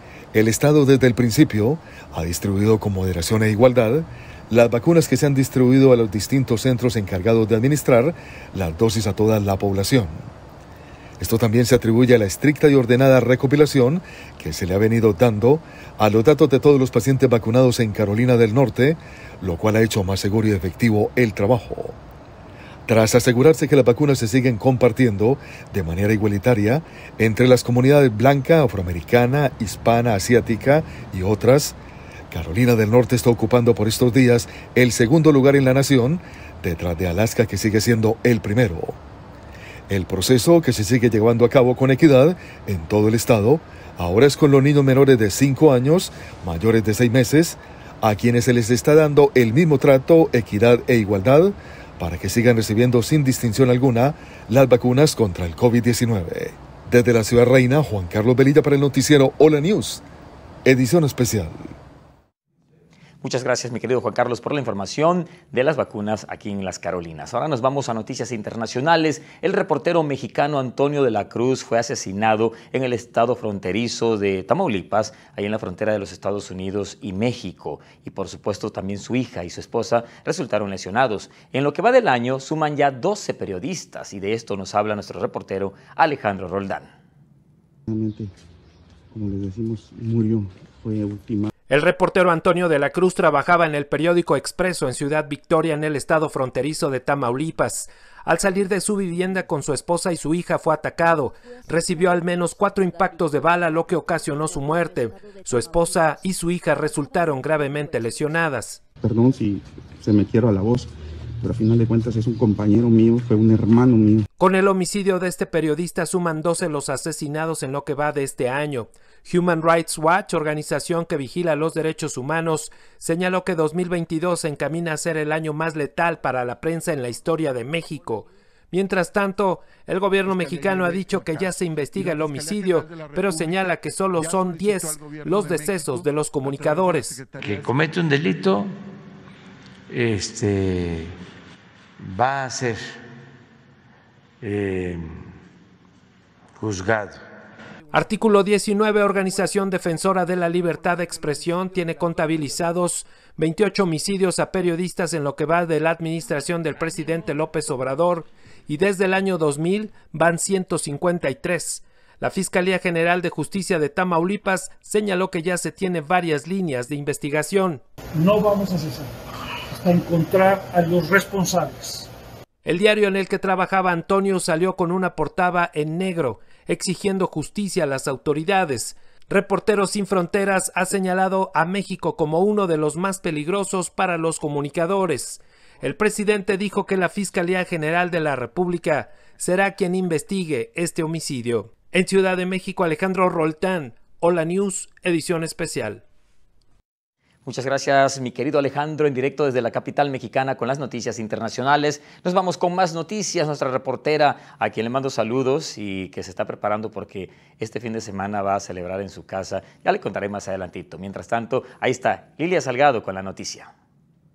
El Estado desde el principio ha distribuido con moderación e igualdad las vacunas que se han distribuido a los distintos centros encargados de administrar las dosis a toda la población. Esto también se atribuye a la estricta y ordenada recopilación que se le ha venido dando a los datos de todos los pacientes vacunados en Carolina del Norte, lo cual ha hecho más seguro y efectivo el trabajo. Tras asegurarse que las vacunas se siguen compartiendo de manera igualitaria entre las comunidades blanca, afroamericana, hispana, asiática y otras, Carolina del Norte está ocupando por estos días el segundo lugar en la nación, detrás de Alaska que sigue siendo el primero. El proceso que se sigue llevando a cabo con equidad en todo el estado ahora es con los niños menores de 5 años, mayores de 6 meses, a quienes se les está dando el mismo trato, equidad e igualdad para que sigan recibiendo sin distinción alguna las vacunas contra el COVID-19. Desde la ciudad reina, Juan Carlos Belilla para el noticiero Hola News, edición especial. Muchas gracias, mi querido Juan Carlos, por la información de las vacunas aquí en las Carolinas. Ahora nos vamos a noticias internacionales. El reportero mexicano Antonio de la Cruz fue asesinado en el estado fronterizo de Tamaulipas, ahí en la frontera de los Estados Unidos y México. Y por supuesto también su hija y su esposa resultaron lesionados. En lo que va del año suman ya 12 periodistas y de esto nos habla nuestro reportero Alejandro Roldán. Como les decimos, murió, fue última. El reportero Antonio de la Cruz trabajaba en el periódico Expreso en Ciudad Victoria, en el estado fronterizo de Tamaulipas. Al salir de su vivienda con su esposa y su hija fue atacado. Recibió al menos cuatro impactos de bala, lo que ocasionó su muerte. Su esposa y su hija resultaron gravemente lesionadas. Perdón si se me quiero a la voz, pero a final de cuentas es un compañero mío, fue un hermano mío. Con el homicidio de este periodista suman 12 los asesinados en lo que va de este año. Human Rights Watch, organización que vigila los derechos humanos, señaló que 2022 se encamina a ser el año más letal para la prensa en la historia de México. Mientras tanto, el gobierno mexicano ha dicho que ya se investiga el homicidio, pero señala que solo son 10 los decesos de los comunicadores. Que comete un delito, este, va a ser eh, juzgado Artículo 19. Organización Defensora de la Libertad de Expresión tiene contabilizados 28 homicidios a periodistas en lo que va de la administración del presidente López Obrador y desde el año 2000 van 153. La Fiscalía General de Justicia de Tamaulipas señaló que ya se tiene varias líneas de investigación. No vamos a cesar hasta encontrar a los responsables. El diario en el que trabajaba Antonio salió con una portada en negro exigiendo justicia a las autoridades. Reporteros Sin Fronteras ha señalado a México como uno de los más peligrosos para los comunicadores. El presidente dijo que la Fiscalía General de la República será quien investigue este homicidio. En Ciudad de México, Alejandro Roltán, Hola News, edición especial. Muchas gracias, mi querido Alejandro, en directo desde la capital mexicana con las noticias internacionales. Nos vamos con más noticias. Nuestra reportera, a quien le mando saludos y que se está preparando porque este fin de semana va a celebrar en su casa. Ya le contaré más adelantito. Mientras tanto, ahí está Lilia Salgado con la noticia.